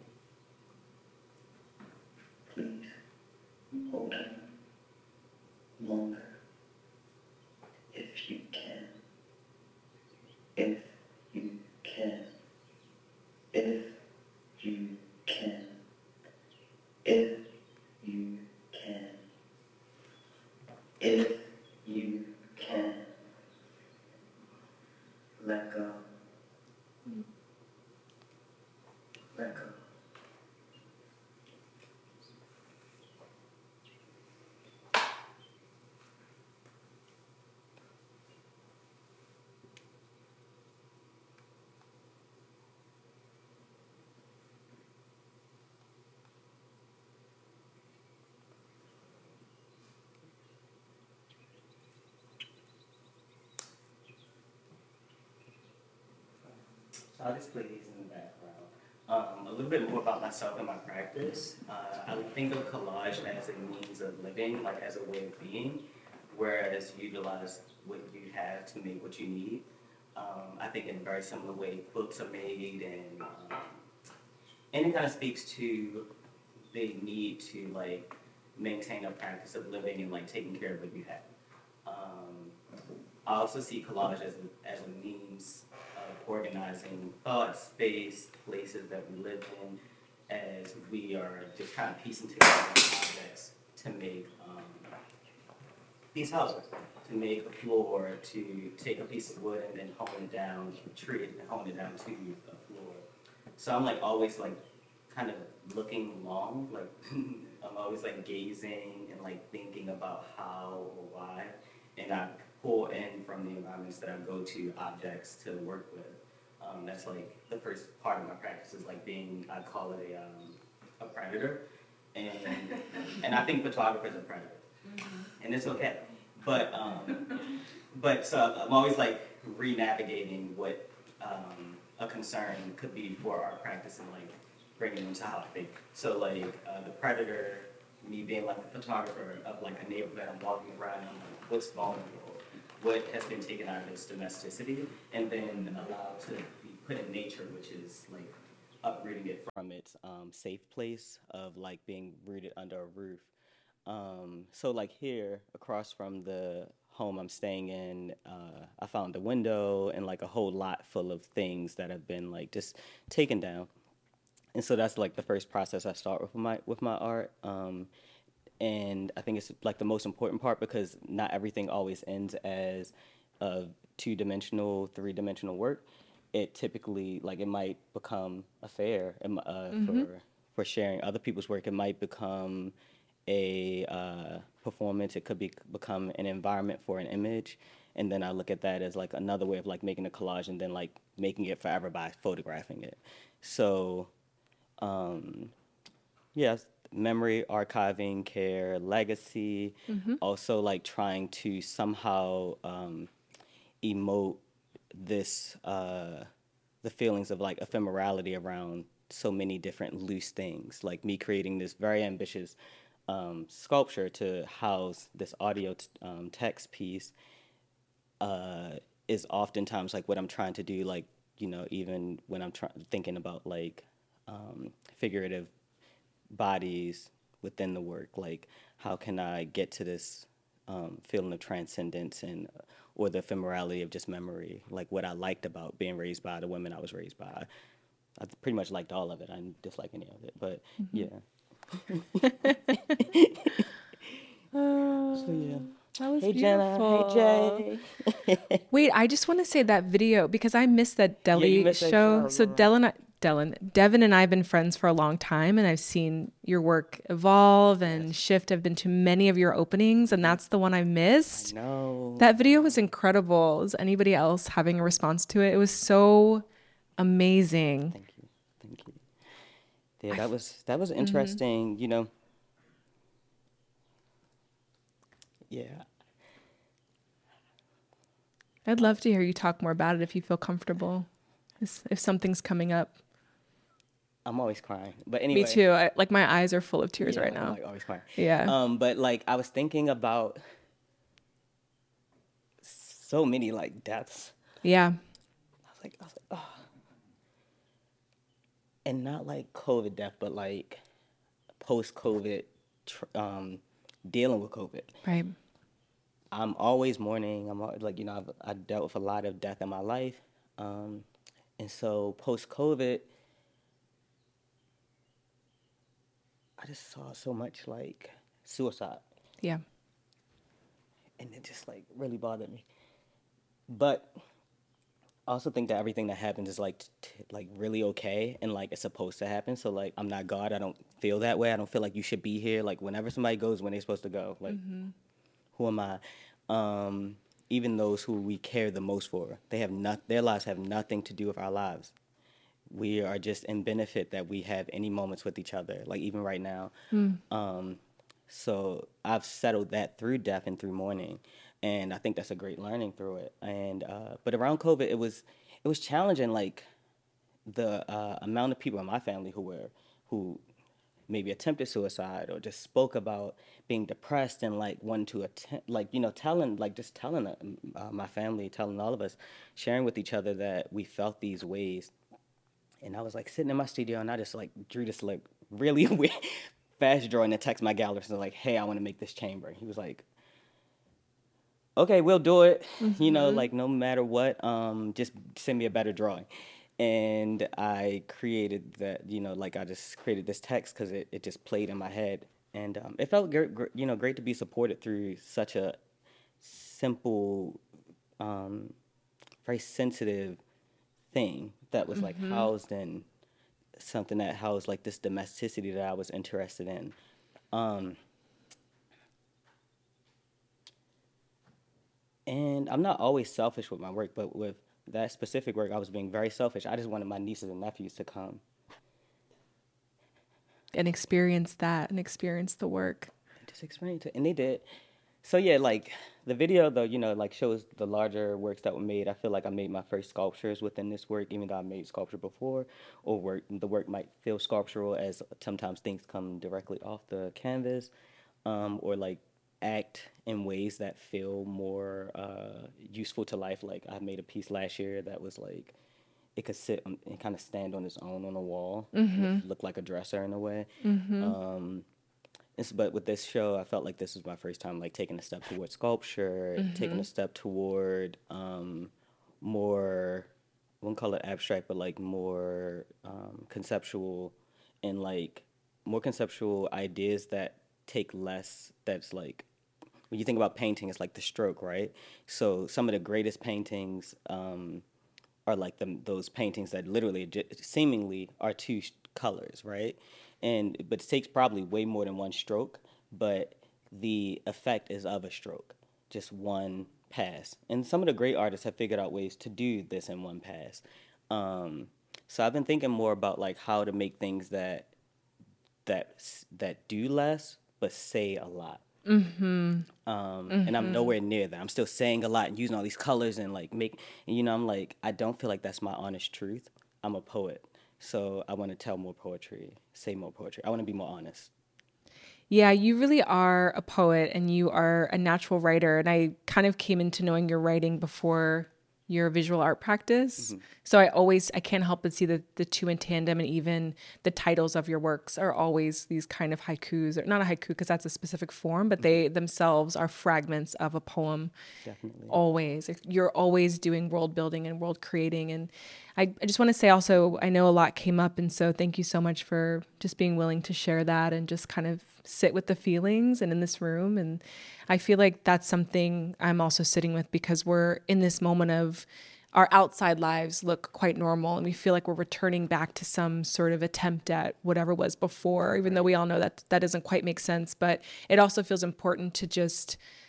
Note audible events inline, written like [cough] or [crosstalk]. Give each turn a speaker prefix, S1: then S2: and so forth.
S1: Please. Hold on. Longer. If you can. If you can. If you can. If you can. If you can. Let go. Let go.
S2: I'll display these in the background. Um, a little bit more about myself and my practice. Uh, I would think of collage as a means of living, like as a way of being, whereas you utilize what you have to make what you need. Um, I think in a very similar way, books are made, and um, and it kind of speaks to the need to like maintain a practice of living and like taking care of what you have. Um, I also see collage as a, as a means organizing thought, space, places that we live in, as we are just kind of piecing together objects to make um, these houses, to make a floor, to take a piece of wood and then hone it down, treat it and hone it down to a floor. So I'm like always like kind of looking long, like [laughs] I'm always like gazing and like thinking about how or why, and I pull in from the environments that I go to objects to work with. Um, that's like the first part of my practice is like being I call it a um, a predator, and [laughs] and I think photographers are predators, and it's okay. But um, but so I'm always like re-navigating what um, a concern could be for our practice and like bringing them to how I think. So like uh, the predator, me being like a photographer of like a neighborhood I'm walking around, what's vulnerable? What has been taken out of its domesticity, and then allowed to be put in nature, which is like uprooting it from its um, safe place of like being rooted under a roof. Um, so like here, across from the home I'm staying in, uh, I found a window and like a whole lot full of things that have been like just taken down. And so that's like the first process I start with my with my art. Um, and I think it's like the most important part because not everything always ends as a two dimensional, three dimensional work. It typically like it might become a fair um, uh, for for sharing other people's work. It might become a uh, performance. It could be become an environment for an image, and then I look at that as like another way of like making a collage and then like making it forever by photographing it. So, um, yes, memory, archiving, care, legacy. Also, like trying to somehow um, emote this uh, the feelings of like ephemerality around so many different loose things. Like me creating this very ambitious um, sculpture to house this audio t- um, text piece uh, is oftentimes like what I'm trying to do. Like you know, even when I'm trying thinking about like um, figurative bodies within the work, like how can I get to this um, feeling of transcendence and or the ephemerality of just memory, like what I liked about being raised by the women I was raised by. I pretty much liked all of it. I didn't dislike any of it, but yeah. [laughs] so yeah.
S3: That was
S2: Hey
S3: beautiful.
S2: Jenna. Hey Jay. [laughs]
S3: Wait, I just want to say that video because I missed that Deli
S2: you missed that
S3: show.
S2: show,
S3: So
S2: yeah.
S3: Dylan, Dylan, Devin, and I have been friends for a long time, and I've seen your work evolve and shift. I've been to many of your openings, and that's the one I missed.
S2: No.
S3: That video was incredible. Is anybody else having a response to it? It was so amazing.
S2: Thank you. Thank you. Yeah, that was that was mm-hmm. interesting, you know. Yeah.
S3: I'd love to hear you talk more about it if you feel comfortable. If something's coming up.
S2: I'm always crying. But anyway.
S3: Me too. I, like my eyes are full of tears
S2: yeah,
S3: right
S2: I'm
S3: now.
S2: like always crying.
S3: yeah.
S2: Um, but like I was thinking about so many like deaths.
S3: yeah.
S2: I was like, I was like, oh. And not like COVID death, but like post COVID, tr- um, dealing with COVID.
S3: Right.
S2: I'm always mourning. I'm al- like, you know, I've I dealt with a lot of death in my life. Um, and so post COVID, I just saw so much like suicide.
S3: Yeah.
S2: and it just like really bothered me. But I also think that everything that happens is like t- like really okay and like it's supposed to happen. So like I'm not God. I don't feel that way. I don't feel like you should be here. Like whenever somebody goes when they're supposed to go. Like who am I? Um, even those who we care the most for, they have not. Their lives have nothing to do with our lives. We are just in benefit that we have any moments with each other. Like even right now. Um, so I've settled that through death and through mourning, and I think that's a great learning through it. And uh, but around COVID, it was it was challenging. Like the uh, amount of people in my family who were who maybe attempted suicide or just spoke about being depressed and like wanting to attempt like you know telling like just telling uh, uh, my family telling all of us sharing with each other that we felt these ways and I was like sitting in my studio and I just like drew this like really [laughs] weird fast drawing and text my gallerist and like, hey, I want to make this chamber. He was like, okay, we'll do it. You know, like no matter what, um, just send me a better drawing. And I created that, you know, like I just created this text because it, it just played in my head. And um, it felt, gr- gr- you know, great to be supported through such a simple, um, very sensitive thing that was like housed in something that housed like this domesticity that I was interested in. Um, and I'm not always selfish with my work, but with that specific work, I was being very selfish. I just wanted my nieces and nephews to come
S3: And experience that and experience the work.
S2: just experience it, and they did. So yeah, like the video though, you know, like shows the larger works that were made. I feel like I made my first sculptures within this work, even though I made sculpture before, or work the work might feel sculptural as sometimes things come directly off the canvas, um, or like act in ways that feel more uh, useful to life. Like I made a piece last year that was like it could sit and kind of stand on its own on a wall, and look like a dresser in a way. Um, but with this show, I felt like this was my first time like taking a step toward sculpture, taking a step toward um, more, I wouldn't call it abstract, but like more um, conceptual and like more conceptual ideas that take less. That's like when you think about painting, it's like the stroke, right? So some of the greatest paintings um, are like them those paintings that literally seemingly are two colors, right? And but it takes probably way more than one stroke, but the effect is of a stroke, just one pass. And some of the great artists have figured out ways to do this in one pass. Um, so I've been thinking more about like how to make things that that that do less but say a lot. Um, And I'm nowhere near that. I'm still saying a lot and using all these colors and like make. And, you know, I'm like I don't feel like that's my honest truth. I'm a poet, so I want to tell more poetry, say more poetry. I want to be more honest.
S3: Yeah, you really are a poet and you are a natural writer. And I kind of came into knowing your writing before your visual art practice. Mm-hmm. So I always I can't help but see the the two in tandem and even the titles of your works are always these kind of haikus or not a haiku because that's a specific form, but they mm-hmm. themselves are fragments of a poem.
S2: Definitely.
S3: Always. You're always doing world building and world creating and I, I just want to say also I know a lot came up and so thank you so much for just being willing to share that and just kind of sit with the feelings and in this room and I feel like that's something I'm also sitting with because we're in this moment of our outside lives look quite normal and we feel like we're returning back to some sort of attempt at whatever was before even though we all know that that doesn't quite make sense but it also feels important to just